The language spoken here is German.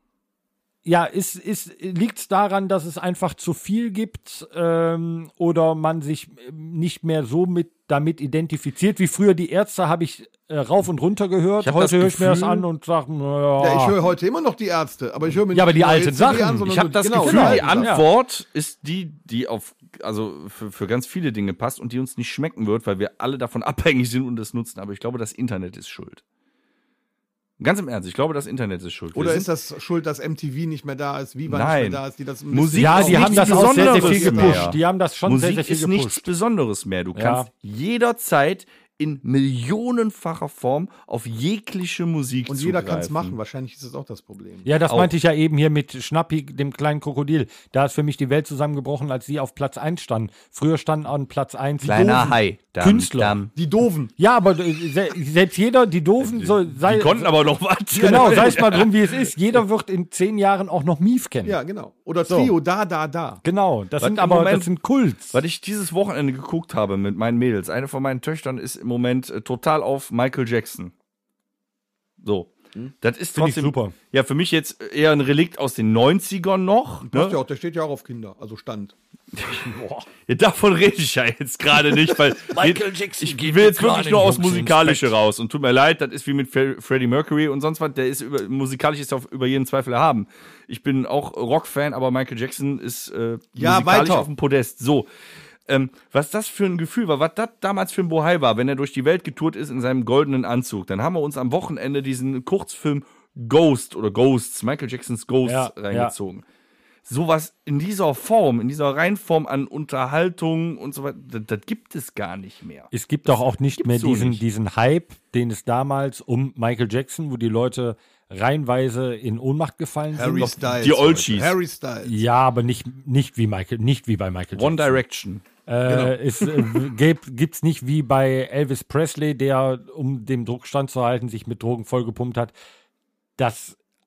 Ja, ist, ist, liegt es daran, dass es einfach zu viel gibt ähm, oder man sich ähm, nicht mehr so mit damit identifiziert wie früher die Ärzte habe ich äh, rauf und runter gehört. Ich hab das Heute höre ich mir das Gefühl- an und sage, naja. Ja, ich höre heute immer noch die Ärzte, aber ich höre mir Ja, aber die neue alten CD Sachen. sondern Ich habe nur das genau, Gefühl, alten die Sachen. Antwort ist die, die auf, also für, für ganz viele Dinge passt und die uns nicht schmecken wird, weil wir alle davon abhängig sind und das nutzen. Aber ich glaube, das Internet ist schuld. Ganz im Ernst, ich glaube, das Internet ist schuld. Wir Oder sind- ist das schuld, dass MTV nicht mehr da ist, Viva Nein. nicht mehr da ist, die das ein Musik bisschen- ja, ist die auch haben nichts das auch sehr, sehr viel Besonderes gepusht. mehr. Die haben das schon Musik sehr, sehr ist viel nichts gepusht. Besonderes mehr. Du Ja. kannst jederzeit in millionenfacher Form auf jegliche Musik und jeder zugreifen. kann es machen. Wahrscheinlich ist das auch das Problem. Ja, das Auch. meinte ich ja eben hier mit Schnappi, dem kleinen Krokodil. Da ist für mich die Welt zusammengebrochen, als sie auf Platz 1 standen. Früher standen an Platz 1 die Kleiner doofen Hai. Dam, Künstler. dam. Die Doofen. Ja, aber äh, se selbst jeder, die Doofen, so, sei, Die Also, konnten aber noch was. genau, sei es mal drum, wie es ist. Jeder wird in zehn Jahren auch noch Mief kennen. Ja, genau. Oder Trio, da, da, da. Genau, das sind im aber, Moment- das sind Kults. Was ich dieses Wochenende geguckt habe mit meinen Mädels, eine von meinen Töchtern ist im Moment äh, total auf Michael Jackson. So. Hm. Das ist Find ich trotzdem super. Ja, für mich jetzt eher ein Relikt aus den 90ern noch. Passt ja Ne? auch, der steht ja auch auf Kinder, also Stand. Ja, davon rede ich ja jetzt gerade nicht, weil Michael Jackson ich will jetzt wirklich nur aus musikalische raus und tut mir leid, das ist wie mit Fre- Freddie Mercury und sonst was, der ist über, musikalisch ist auf über jeden Zweifel erhaben. Ich bin auch Rockfan, aber Michael Jackson ist äh, Ja, musikalisch weiter. auf dem Podest. So, ähm, was das für ein Gefühl war, was das damals für ein Bohai war, wenn er durch die Welt getourt ist in seinem goldenen Anzug, dann haben wir uns am Wochenende diesen Kurzfilm Ghost oder Ghosts, Michael Jacksons Ghosts Ja, ja. reingezogen. Sowas in dieser Form, in dieser Reinform an Unterhaltung und so weiter, das, das gibt es gar nicht mehr. Es gibt doch auch nicht gibt's mehr so diesen, nicht. diesen Hype, den es damals um Michael Jackson, wo die Leute reihenweise in Ohnmacht gefallen sind. Styles. die Oldschies. Harry Styles. Ja, aber nicht, nicht wie Michael, nicht wie bei Michael Jackson. One genau. Direction. Äh, es äh, gäb- gibt's nicht wie bei Elvis Presley, der, um dem Druck standzuhalten, sich mit Drogen vollgepumpt hat. Das